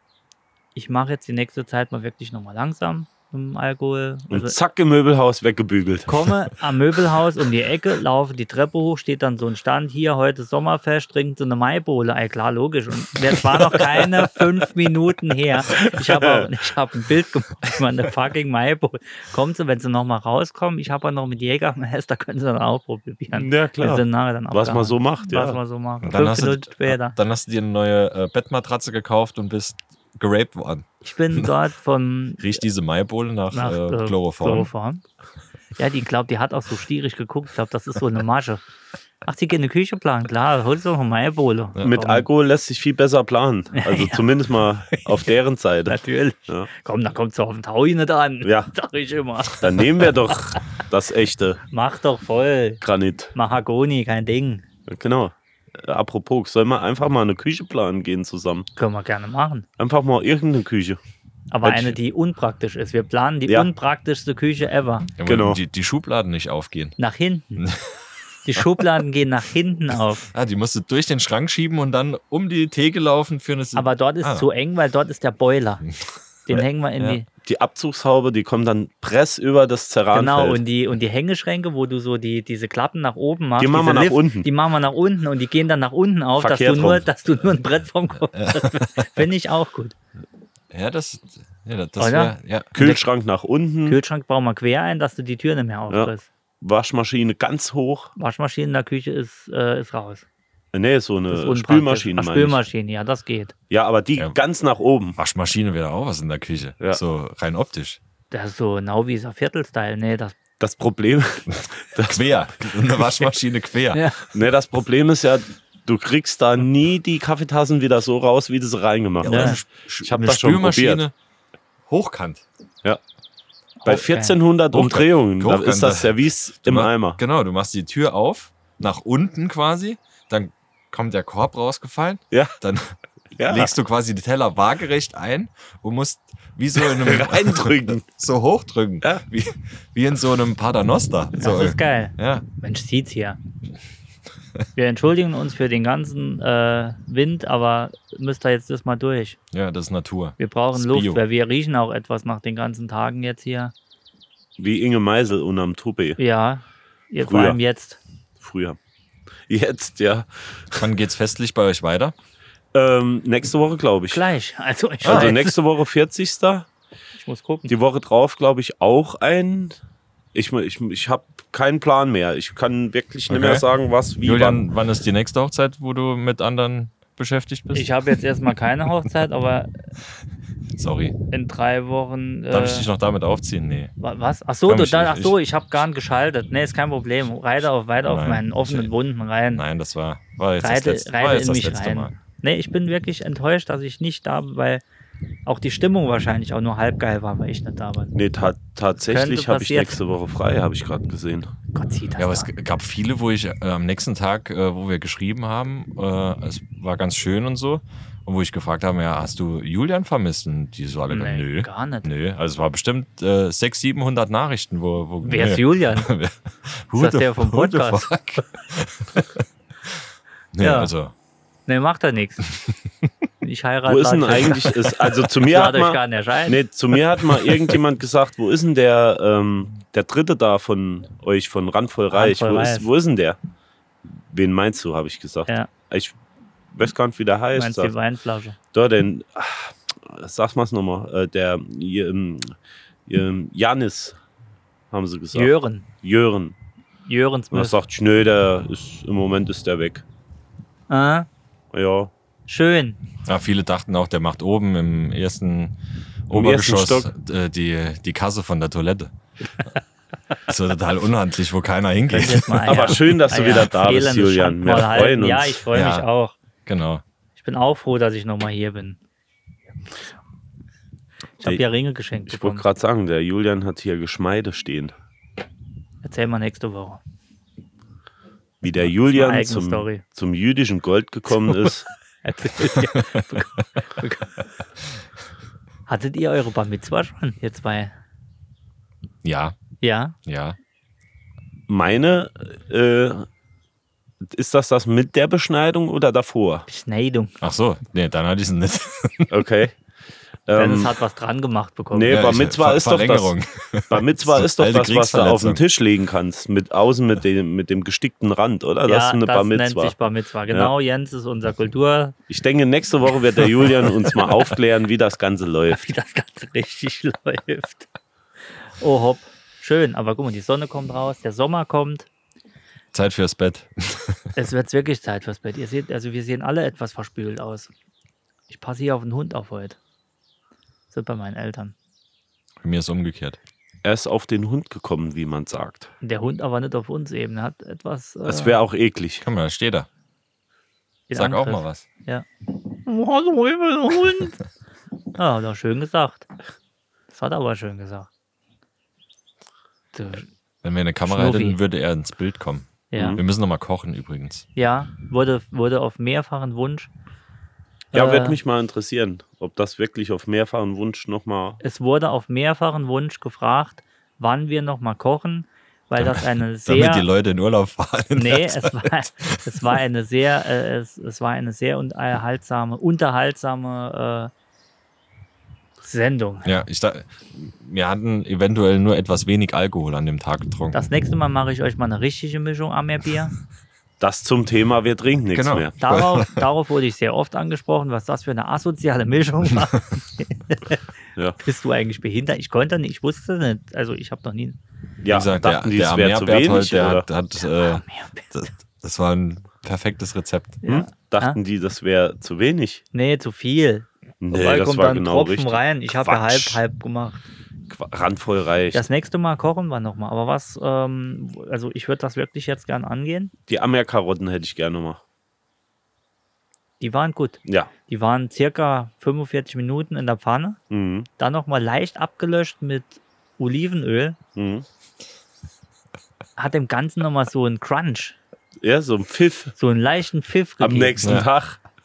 ich mache jetzt die nächste Zeit mal wirklich nochmal langsam im Alkohol. Und Also zack, im Möbelhaus weggebügelt. komme am Möbelhaus um die Ecke, laufe die Treppe hoch, steht dann so ein Stand, hier heute Sommerfest, trinken sie eine Maibowle. Ey, klar, logisch. Und das war noch keine fünf Minuten her. Ich habe auch- ich habe ein Bild gemacht, ich meine, eine fucking Maibowle. Kommt sie, wenn sie nochmal rauskommen, ich habe auch noch mit Jägermeister, können sie dann auch probieren. Ja, Wir sind nachher dann auch Was da. man so macht, Was ja. man so macht. Und Fünf hast du, Minuten später. dann hast du dir eine neue äh, Bettmatratze gekauft und bist geraped worden. Ich bin dort vom Riecht diese Maibohle nach, nach äh, Chloroform. Ja, die glaubt, die hat auch so stierig geguckt. Ich glaube, das ist so eine Masche. Ach, die gehen in die Küche planen, klar, hol doch noch mal Ebola. Mit Alkohol lässt sich viel besser planen. Also zumindest mal auf deren Seite. Natürlich. Ja. Komm, da kommt so auf den Taui nicht an. Ja. Sag ich immer. Dann nehmen wir doch das echte Mach doch voll. Granit. Mahagoni, kein Ding. Genau. Äh, Apropos, sollen wir einfach mal eine Küche planen gehen zusammen? Können wir gerne machen. Einfach mal irgendeine Küche. Aber Mensch. eine, die unpraktisch ist. Wir planen die Ja. unpraktischste Küche ever. Ja, weil genau. Die, die Schubladen nicht aufgehen. Nach hinten. Die Schubladen gehen nach hinten auf. Ah, die musst du durch den Schrank schieben und dann um die Theke laufen für eine. Aber dort ist Ah. zu eng, weil dort ist der Boiler. Den hängen wir in Ja. die. Die Abzugshaube, die kommt dann press über das Terran. Genau, und die, und die Hängeschränke, wo du so die, diese Klappen nach oben machst. Die machen diese wir nach unten. Die machen wir nach unten und die gehen dann nach unten auf, dass du, Verkehrt nur, rum. dass du nur ein Brett vom Kopf hast. Finde ich auch gut. ja, das. Ja, das Oder? wär, ja. Kühlschrank nach unten, Kühlschrank brauchen wir quer ein, dass du die Tür nicht mehr aufkriegst. Waschmaschine ganz hoch. Waschmaschine in der Küche ist, äh, ist raus. Äh, Nee, so Ist eine unpraktisch. Spülmaschine. Ach, meine ich. Spülmaschine, ja, das geht. Ja, aber die Ja. ganz nach oben. Waschmaschine wäre auch was in der Küche. Ja. So rein optisch. Das ist so genau wie dieser Viertelstyle. Nee, das Das Problem, Quer. Eine Waschmaschine quer. Ja. ne, das Problem ist ja, du kriegst da nie die Kaffeetassen wieder so raus, wie du sie reingemacht Oder hast. eine Sch- Ich hab eine das schon Spülmaschine probiert. Hochkant. Bei Okay. 1400 Hochkant- Umdrehungen, da Hochkant- ist das Service Du im ma- Eimer. Genau, du machst die Tür auf, nach unten quasi, dann kommt der Korb rausgefallen, Ja. dann Ja. legst du quasi die Teller waagerecht ein und musst wie so in einem Reindrücken. so hochdrücken, Ja. wie, wie in so einem Paternoster. Das So, ist geil. ja, Mensch, sieht's hier. Wir entschuldigen uns für den ganzen äh, Wind, aber müsst ihr jetzt das mal durch. ja, das ist Natur. Wir brauchen Das Luft, Bio. weil wir riechen auch etwas nach den ganzen Tagen jetzt hier. Wie Inge Meisel unterm Toupet Ja, jetzt, vor Früher. allem jetzt. früher. Jetzt, ja. Wann geht's festlich bei euch weiter? Ähm, nächste Woche, glaube ich. Gleich. Also ich Also weiß. nächste Woche 40. Ich muss gucken. Die Woche drauf, glaube ich, auch ein. Ich, ich, ich habe keinen Plan mehr. Ich kann wirklich nicht Okay. mehr sagen, was, wie, wann. Julian, wann ist die nächste Hochzeit, wo du mit anderen beschäftigt bist? Ich habe jetzt erstmal keine Hochzeit, aber Sorry. in drei Wochen. Äh, Darf ich dich noch damit aufziehen? Nee. wa- Was? Ach so, Komm, du, ich- dann, ach ich- so, ich habe gar nicht geschaltet. Nee, ist kein Problem. Reite auf weiter auf Nein, meinen offenen ich- Wunden rein. Nein, das war, war jetzt reite das letzte, war reite jetzt in das mich letzte rein. Mal. Nee, ich bin wirklich enttäuscht, dass ich nicht da bin, weil auch die Stimmung wahrscheinlich auch nur halb geil war, weil ich nicht da war. Nee, ta tatsächlich Könnte habe ich passieren. nächste Woche frei, habe ich gerade gesehen. Gott, sieht das Ja, aber da. es g- gab viele, wo ich äh, am nächsten Tag, äh, wo wir geschrieben haben, äh, es war ganz schön und so, und wo ich gefragt habe, ja, hast du Julian vermisst? Und die so alle, Nee, nö. gar nicht. Nö, also es war bestimmt äh, 600, 700 Nachrichten, wo... wo Wer ist nö. Julian? Who Ist das the- der vom who the Podcast? fuck? nee, Ja. also, Nee, macht er nichts. Ich heirate. halt Wo ist denn lad ich- eigentlich ist also zu mir hat Lad euch gar mal, nicht rein. nee, zu mir hat mal irgendjemand gesagt, wo ist denn der ähm, der dritte da von euch von Randvoll Reich? Randvoll Wo Reich. ist, wo ist denn der? Wen meinst du, habe ich gesagt. Ja. Ich weiß gar nicht, wie der heißt. meinst die Sag, Weinflasche? da denn ach, sag mal's nochmal, äh, der ähm, ähm, Janis haben sie gesagt. Jören. Jören. Jörens Und er Müssen. sagt, Schnöder ist im Moment ist der weg. Ah, Ja. schön. ja, viele dachten auch, der macht oben im ersten ersten Obergeschoss Stock. äh, die, die Kasse von der Toilette. so total unhandlich, wo keiner Könnt ihr hingeht. jetzt mal- ja. Aber schön, dass du Ah ja, wieder da bist, elende Julian. Wir Schandmaul halten. freuen uns. Ja, ich freue Ja. mich auch. Genau. Ich bin auch froh, dass ich nochmal hier bin. Ich habe Die- ja Ringe geschenkt Ich wollte bekommen. gerade sagen, der Julian hat hier Geschmeide stehen. Erzähl mal nächste Woche. Wie der Das Julian ist eine eigene zum, Story. zum jüdischen Gold gekommen ist. Erzähl dir. Hattet ihr eure Bar Mitzwa schon, ihr zwei? Ja, Ja? ja. Meine, äh, ist das das mit der Beschneidung oder davor? Schneidung. Ach so, nee, dann hatte ich es nicht. Okay. Denn Ähm, es hat was dran gemacht bekommen. nee, Ja, Bar ich- Mitzwa Ver- ist doch das. Verlängerung. Bar Mitzwa Das ist doch alte das, was du auf Kriegsverletzung. den Tisch legen kannst. Mit außen mit dem, mit dem gestickten Rand, oder? das ist eine das Bar nennt Mitzwa. sich Bar Mitzwa. Genau, Jens ist unser Kultur, Ich denke, nächste Woche wird der Julian uns mal aufklären, wie das Ganze läuft. wie das Ganze richtig läuft. Oh hopp. Schön, aber guck mal, die Sonne kommt raus, der Sommer kommt. Zeit fürs Bett. Es wird wirklich Zeit fürs Bett. Ihr seht, also wir sehen alle etwas verspült aus. Ich passe hier auf den Hund auf heute. Sind bei meinen Eltern. Bei mir ist umgekehrt. Er ist auf den Hund gekommen, wie man sagt. Der Hund aber nicht auf uns eben. Er hat etwas. Äh, Das wäre auch eklig. Komm mal, steht da. in Sag auch Angriff. mal was. Ja. Oh, so ein Hund. ah, hat er schön gesagt. Das hat er aber schön gesagt. Du, Wenn wir eine Kamera hätten, Schnuffi. würde er ins Bild kommen. ja. Wir müssen noch mal kochen übrigens. Ja, wurde, wurde auf mehrfachen Wunsch. Ja, Äh, wird mich mal interessieren, ob das wirklich auf mehrfachen Wunsch nochmal. Es wurde auf mehrfachen Wunsch gefragt, wann wir nochmal kochen, weil das eine sehr. Damit die Leute in Urlaub fahren. Nee, es war, es war eine sehr, äh, es, es war eine sehr unterhaltsame, unterhaltsame äh, Sendung. Ja, ich da, wir hatten eventuell nur etwas wenig Alkohol an dem Tag getrunken. Das nächste Mal mache ich euch mal eine richtige Mischung Ammerbier. Das zum Thema, wir trinken nichts Genau. mehr. Darauf, darauf wurde ich sehr oft angesprochen, was das für eine asoziale Mischung war. Ja, Bist du eigentlich behindert? Ich konnte nicht, ich wusste nicht. Also ich habe noch nie. Wie ja gesagt, der, dachten die, der es wäre Amer zu wenig. Berthold, der oder? hat, hat äh, Ammerbier. das, das war ein perfektes Rezept. hm? Dachten die, das wäre zu wenig? Nee, zu viel. Nee, Weil das kommt war dann genau Tropfen richtig. rein. Ich habe ja halb, Quatsch. halb gemacht. Qua- Randvoll reich. Das nächste Mal kochen wir nochmal. Aber was, ähm, also ich würde das wirklich jetzt gern angehen. Die Ammerkarotten hätte ich gerne mal. Die waren gut. Ja. Die waren circa 45 Minuten in der Pfanne. Mhm. Dann nochmal leicht abgelöscht mit Olivenöl. Mhm. Hat dem Ganzen nochmal so einen Crunch, Ja, so ein Pfiff so einen leichten Pfiff am gegeben. nächsten Ja. Tag.